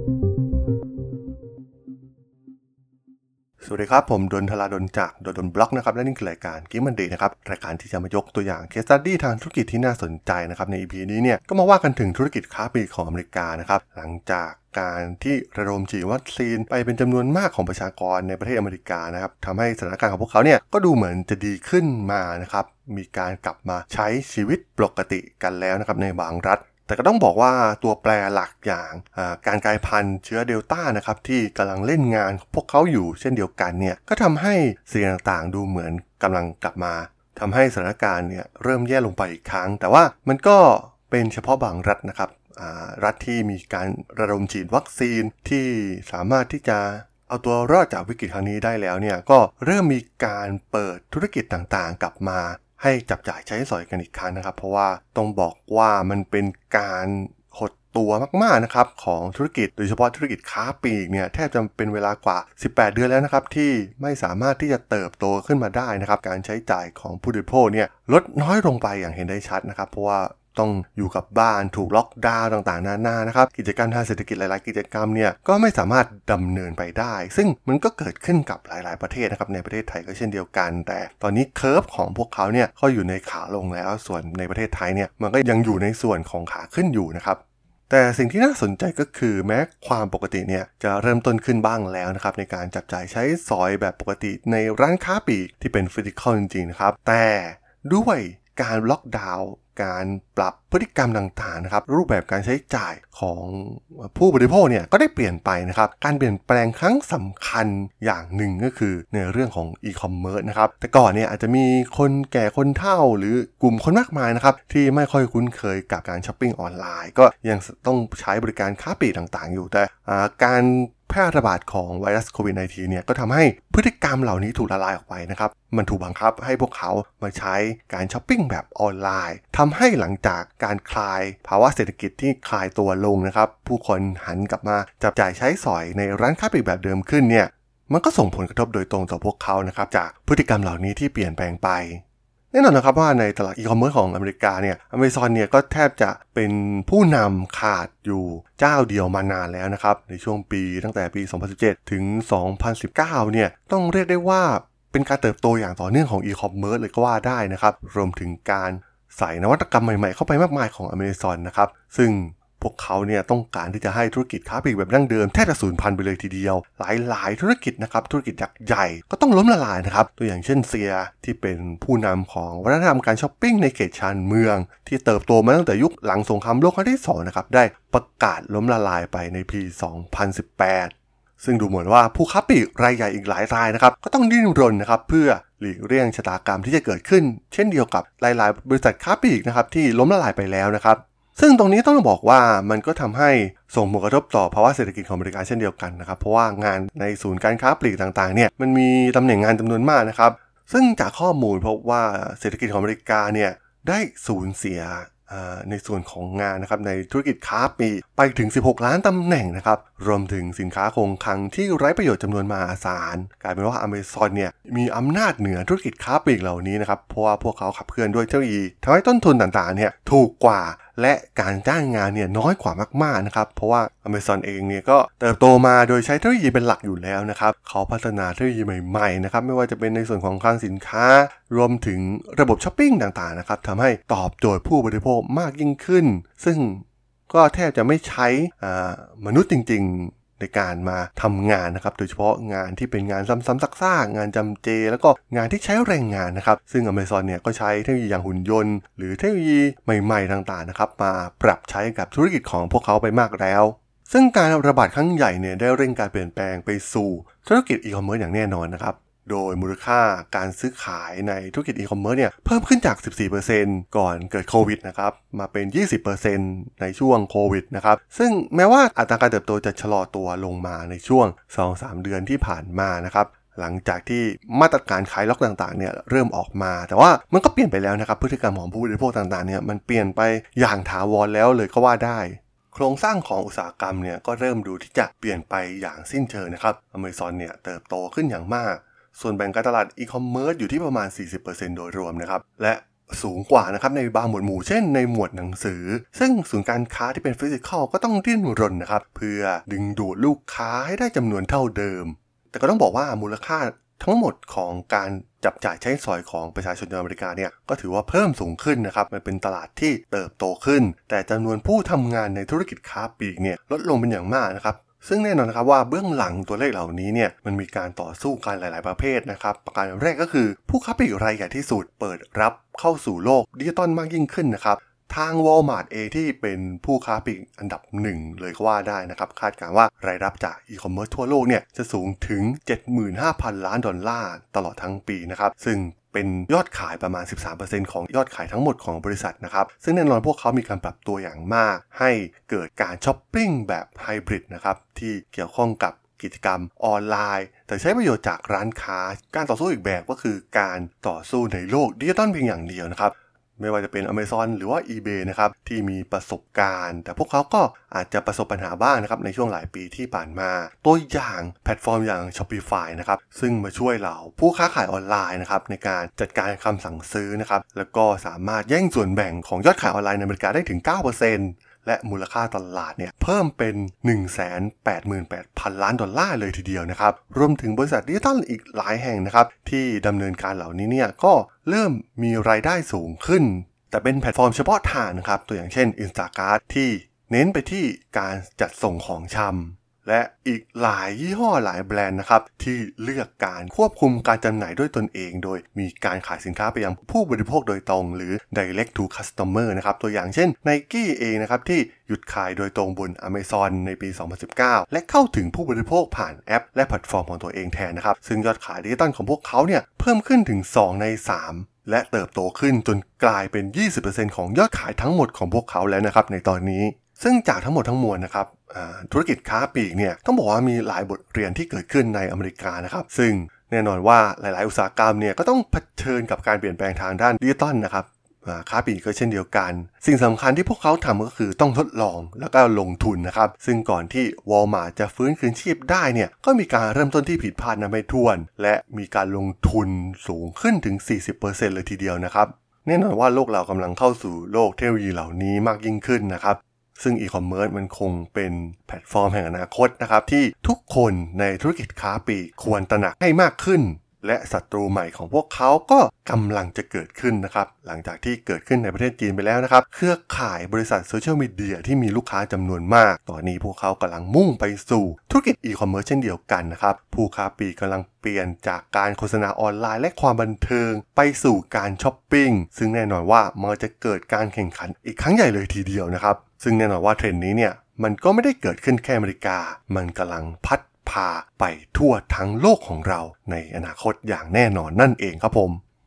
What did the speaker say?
สวัสดีครับ ผมดนทลาดนจากดดนบล็อกนะครับและนี่คือรายการกิมมันดีนะครับรายการที่จะมายกตัวอย่างเคสตัดดี้ทางธุรกิจที่น่าสนใจนะครับใน EP นี้เนี่ยก็มาว่ากันถึงธุรกิจค้าปลีกของอเมริกานะครับหลังจากการที่ระดมฉีดวัคซีนไปเป็นจำนวนมากของประชากรในประเทศอเมริกานะครับทำให้สถานการณ์ของพวกเขาเนี่ยก็ดูเหมือนจะดีขึ้นมานะครับมีการกลับมาใช้ชีวิตปกติกันแล้วนะครับในบางรัฐ แต่ก็ต้องบอกว่าตัวแปรหลักอย่างการกลายพันธุ์เชื้อเดลต้านะครับที่กำลังเล่นงานพวกเขาอยู่เช่นเดียวกันเนี่ยก็ทำให้สิ่งต่างๆ ดูเหมือนกำลังกลับมาทำให้สถานการณ์เนี่ยเริ่มแย่ลงไปอีกครั้ง แต่ว่ามันก็เป็นเฉพาะบางรัฐนะครับรัฐที่มีการระดมฉีดวัคซีนที่สามารถที่จะเอาตัวรอดจากวิกฤตครั้งนี้ได้แล้วเนี่ยก็เริ่มมีการเปิดธุรกิจต่างๆ กลับมา ให้จับจ่ายใช้สอยกันอีกครั้งนะครับ เพราะว่าต้องบอกว่ามันเป็นการหดตัวมากๆนะครับของธุรกิจโดยเฉพาะธุรกิจค้าปลีกเนี่ยแทบจะเป็นเวลากว่า 18 เดือนแล้วนะครับที่ไม่สามารถที่จะเติบโตขึ้นมาได้นะครับ การใช้จ่ายของผู้บริโภคเนี่ยลดน้อยลงไปอย่างเห็นได้ชัดนะครับ เพราะว่า ต้องอยู่กับบ้านถูกล็อกดาวน์ต่างๆนานานะครับ กิจการทางเศรษฐกิจหลายๆ กิจกรรมเนี่ยก็ไม่สามารถดำเนินไปได้ ซึ่งมันก็เกิดขึ้นกับหลายๆประเทศนะครับในประเทศไทยก็เช่นเดียวกัน แต่ตอนนี้เคอร์ฟของพวกเขาเนี่ยก็อยู่ในขาลงแล้วส่วนในประเทศไทยเนี่ยมันก็ยังอยู่ในส่วนของขาขึ้นอยู่นะครับแต่สิ่งที่น่าสนใจก็คือแม้ความปกติเนี่ยจะเริ่มต้นขึ้นบ้างแล้วนะครับในการจับจ่ายใช้สอยแบบปกติในร้านค้าปลีกที่เป็นฟิสิกอลจริงๆนะครับแต่ด้วยการล็อกดาวน์ การปรับพฤติกรรมต่างๆนะครับรูปแบบการใช้จ่ายของผู้บริโภคเนี่ยก็ได้เปลี่ยนไปนะครับการเปลี่ยนแปลงครั้งสำคัญอย่างหนึ่งก็คือในเรื่องของอีคอมเมิร์ซนะครับแต่ก่อนเนี่ยอาจจะมีคนแก่คนเฒ่าหรือกลุ่มคนมากมายนะครับที่ไม่ค่อยคุ้นเคยกับการช้อปปิ้งออนไลน์ ก็ยังต้องใช้บริการค้าปลีกต่างๆ อยู่แต่การ แพร่ระบาดของไวรัสโควิด -19 เนี่ยก็ทำให้พฤติกรรมเหล่านี้ถูกละลายออกไปนะครับ มันถูกบังคับให้พวกเขามาใช้การช้อปปิ้งแบบออนไลน์ทำให้หลังจากการคลายภาวะเศรษฐกิจที่คลายตัวลงนะครับ ผู้คนหันกลับมาจับจ่ายใช้สอยในร้านค้าปลีกแบบเดิมขึ้นเนี่ยมันก็ส่งผลกระทบโดยตรงต่อพวกเขานะครับจากพฤติกรรมเหล่านี้ที่เปลี่ยนแปลงไป แน่นอนนะครับว่าในตลาดอีคอมเมิร์ซของอเมริกาเนี่ยอเมซอนเนี่ยก็แทบจะเป็นผู้นำขาดอยู่เจ้าเดียวมานานแล้วนะครับ ในช่วงปีตั้งแต่ปี 2017 ถึง 2019 เนี่ยต้องเรียกได้ว่าเป็นการเติบโตอย่างต่อเนื่องของอีคอมเมิร์ซเลยก็ว่าได้นะครับ รวมถึงการใส่นวัตกรรมใหม่ๆเข้าไปมากมายของอเมซอนนะครับ ซึ่ง พวกเขาเนี่ยต้องการที่จะให้ธุรกิจค้าปลีกแบบดั้งเดิมแทบจะสูญพันธุ์ไปเลยทีเดียว หลายๆ ธุรกิจนะครับธุรกิจยักษ์ใหญ่ก็ต้องล้มละลายนะครับตัวอย่างเช่นเซียที่เป็นผู้นำของวัฒนธรรมการช้อปปิ้งในเขตชานเมือง ที่เติบโตมาตั้งแต่ยุคหลังสงครามโลกครั้งที่2นะครับได้ประกาศล้มละลายไปในปี 2018ซึ่งดูเหมือนว่าผู้ค้าปลีกรายใหญ่อีกหลายรายนะครับ ก็ต้องดิ้นรนนะครับเพื่อหลีกเลี่ยงชะตากรรมที่จะเกิดขึ้น เช่นเดียวกับหลาย ๆ บริษัทค้าปลีกนะครับที่ล้มละลายไปแล้วนะครับ ซึ่งตรงนี้ต้องบอกว่ามันก็ทำให้ส่งผลกระทบต่อภาวะเศรษฐกิจของอเมริกาเช่นเดียวกันนะครับ เพราะว่างานในศูนย์การค้าปลีกต่างๆเนี่ยมันมีตำแหน่งงานจำนวนมากนะครับ ซึ่งจากข้อมูลพบว่าเศรษฐกิจของอเมริกาเนี่ยได้สูญเสียในส่วนของงานนะครับในธุรกิจค้าปีไปถึง 16 ล้านตำแหน่งนะครับ รวมถึงสินค้าคงคลังที่ไร้ประโยชน์จำนวนมหาศาล กลายเป็นว่าอเมซอนเนี่ยมีอำนาจเหนือธุรกิจค้าปลีกเหล่านี้นะครับ เพราะว่าพวกเขาขับเคลื่อนด้วยเทคโนโลยีทำให้ต้นทุนต่างๆเนี่ยถูกกว่า และการจ้างงานเนี่ยน้อยกว่ามากๆนะครับ เพราะว่า Amazon เองเนี่ยก็เติบโตมาโดยใช้เทคโนโลยีเป็นหลักอยู่แล้วนะครับเขาพัฒนาเทคโนโลยีใหม่ๆนะครับไม่ว่าจะเป็นในส่วนของคลังสินค้า รวมถึงระบบช้อปปิ้งต่างๆนะครับทำให้ตอบโจทย์ผู้บริโภคมากยิ่งขึ้น ซึ่งก็แทบจะไม่ใช้มนุษย์จริง ในการมาทำงานนะครับ โดยเฉพาะงานที่เป็นงานซ้ำๆซักๆงานจำเจ แล้วก็งานที่ใช้แรงงานนะครับ ซึ่ง Amazon เนี่ยก็ใช้เทคโนโลยีอย่างหุ่นยนต์ หรือเทคโนโลยีใหม่ๆต่างๆนะครับ มาปรับใช้กับธุรกิจของพวกเขาไปมากแล้ว ซึ่งการระบาดครั้งใหญ่เนี่ยได้เร่งการเปลี่ยนแปลงไปสู่ธุรกิจอีคอมเมิร์ซอย่างแน่นอนนะครับ โดยมูลค่าการซื้อขายในธุรกิจอีคอมเมิร์ซเนี่ยเพิ่มขึ้นจาก 14%ก่อนเกิดโควิดนะครับมาเป็น 20%ในช่วงโควิดนะครับซึ่งแม้ว่าอัตราการเติบโตจะชะลอตัวลงมาในช่วง 2-3 เดือนที่ผ่านมานะครับหลังจากที่มาตรการขายล็อกต่างๆเนี่ยเริ่มออกมา แต่ว่ามันก็เปลี่ยนไปแล้วนะครับพฤติกรรมของผู้บริโภคต่างๆเนี่ยมันเปลี่ยนไปอย่างถาวรแล้วเลยก็ว่าได้ โครงสร้างของอุตสาหกรรมเนี่ยก็เริ่มดูที่จะเปลี่ยนไปอย่างสิ้นเชิงนะครับอเมซอนเนี่ยเติบโตขึ้นอย่างมาก ส่วนแบ่งการตลาดอีคอมเมิร์ซอยู่ที่ประมาณ 40%โดยรวมนะครับและสูงกว่านะครับในบางหมวดหมู่เช่นในหมวดหนังสือ ซึ่งศูนย์การค้าที่เป็นฟิสิกอลก็ต้องดิ้นรนนะครับ เพื่อดึงดูดลูกค้าให้ได้จำนวนเท่าเดิม แต่ก็ต้องบอกว่ามูลค่าทั้งหมดของการจับจ่ายใช้สอยของประชาชนในอเมริกาเนี่ยก็ถือว่าเพิ่มสูงขึ้นนะครับ มันเป็นตลาดที่เติบโตขึ้น แต่จำนวนผู้ทำงานในธุรกิจค้าปลีกเนี่ยลดลงเป็นอย่างมากนะครับ ซึ่งแน่นอนนะครับว่าเบื้องหลังตัวเลขเหล่านี้เนี่ยมันมีการต่อสู้กันหลาย ๆ ประเภทนะครับ ประการแรกก็คือผู้ค้าปลีกรายใหญ่ที่สุดเปิดรับเข้าสู่โลกดิจิตอลมากยิ่งขึ้นนะครับทาง Walmart เองที่เป็นผู้ค้าปลีกอันดับหนึ่งเลยก็ว่าได้นะครับ คาดการณ์ว่ารายรับจากอีคอมเมิร์ซทั่วโลกเนี่ยจะสูงถึง 75,000 ล้านดอลลาร์ตลอดทั้งปีนะครับ ซึ่ง เป็นยอดขายประมาณ 13%ของยอดขายทั้งหมดของบริษัทนะครับ ซึ่งแน่นอนพวกเขามีการปรับตัวอย่างมาก ให้เกิดการช้อปปิ้งแบบไฮบริดนะครับ ที่เกี่ยวข้องกับกิจกรรมออนไลน์ แต่ใช้ประโยชน์จากร้านค้า การต่อสู้อีกแบบก็คือการต่อสู้ในโลกดิจิตอลเพียงอย่างเดียวนะครับ ไม่ว่าจะเป็น Amazon หรือว่า eBay นะครับที่มีประสบการณ์ แต่พวกเขาก็อาจจะประสบปัญหาบ้างนะครับในช่วงหลายปีที่ผ่านมา ตัวอย่างแพลตฟอร์มอย่าง Shopify นะครับซึ่งมาช่วยเราผู้ค้าขายออนไลน์นะครับในการจัดการคำสั่งซื้อนะครับแล้วก็สามารถแย่งส่วนแบ่งของยอดขายออนไลน์ในอเมริกาได้ถึง 9% และมูลค่าตลาดเนี่ยเพิ่มเป็น 188,000 ล้านดอลลาร์เลยทีเดียวนะครับ รวมถึงบริษัทดิจิตอลอีกหลายแห่งนะครับ ที่ดำเนินการเหล่านี้เนี่ยก็เริ่มมีรายได้สูงขึ้น แต่เป็นแพลตฟอร์มเฉพาะทางนะครับ ตัวอย่างเช่น Instacart ที่เน้นไปที่การจัดส่งของชำ และอีกหลายยี่ห้อหลายแบรนด์นะครับที่เลือกการควบคุมการจำหน่ายด้วยตนเอง โดยมีการขายสินค้าไปยังผู้บริโภคโดยตรง หรือ direct to customer นะครับตัวอย่างเช่น Nike เองนะครับที่หยุดขายโดยตรงบน Amazon ในปี 2019 และเข้าถึงผู้บริโภคผ่านแอป และแพลตฟอร์มของตัวเองแทนนะครับซึ่งยอดขายดิจิตอลของพวกเขาเนี่ยเพิ่มขึ้นถึง 2 ใน 3และเติบโตขึ้นจนกลายเป็น 20%ของยอดขายทั้งหมดของพวกเขาแล้วนะครับในตอนนี้ ซึ่งจากทั้งหมดทั้งมวลนะครับธุรกิจค้าปลีกเนี่ยต้องบอกว่ามีหลายบทเรียนที่เกิดขึ้นในอเมริกานะครับ ซึ่งแน่นอนว่าหลาย ๆ อุตสาหกรรมเนี่ยก็ต้องเผชิญกับการเปลี่ยนแปลงทางด้านดิจิตอลนะครับค้าปลีกก็เช่นเดียวกัน สิ่งสำคัญที่พวกเขาทำก็คือต้องทดลองแล้วก็ลงทุนนะครับ ซึ่งก่อนที่วอลมาร์จะฟื้นคืนชีพได้เนี่ยก็มีการเริ่มต้นที่ผิดพลาดนะไม่ท้วน และมีการลงทุนสูงขึ้นถึง 40%เลยทีเดียวนะครับแน่นอนว่าโลกเรากำลังเข้าสู่โลกเทคโนโลยีเหล่านี้มากยิ่งขึ้นนะครับ ซึ่งอีคอมเมิร์ซมันคงเป็นแพลตฟอร์มแห่งอนาคตนะครับที่ทุกคนในธุรกิจค้าปลีกควรตระหนักให้มากขึ้น และศัตรูใหม่ของพวกเขาก็กำลังจะเกิดขึ้นนะครับ หลังจากที่เกิดขึ้นในประเทศจีนไปแล้วนะครับ เครือข่ายบริษัทโซเชียลมีเดียที่มีลูกค้าจำนวนมาก ตอนนี้พวกเขากำลังมุ่งไปสู่ธุรกิจอีคอมเมิร์ซเช่นเดียวกันนะครับ ผู้ค้าปลีกกำลังเปลี่ยนจากการโฆษณาออนไลน์และความบันเทิง ไปสู่การช้อปปิ้งซึ่งแน่นอนว่ามันจะเกิดการแข่งขันอีกครั้งใหญ่เลยทีเดียวนะครับ ซึ่งแน่นอนว่าเทรนด์นี้เนี่ยมันก็ไม่ได้เกิดขึ้นแค่อเมริกา มันกำลังพัดพาไปทั่วทั้งโลกของเราในอนาคตอย่างแน่นอนนั่นเองครับผม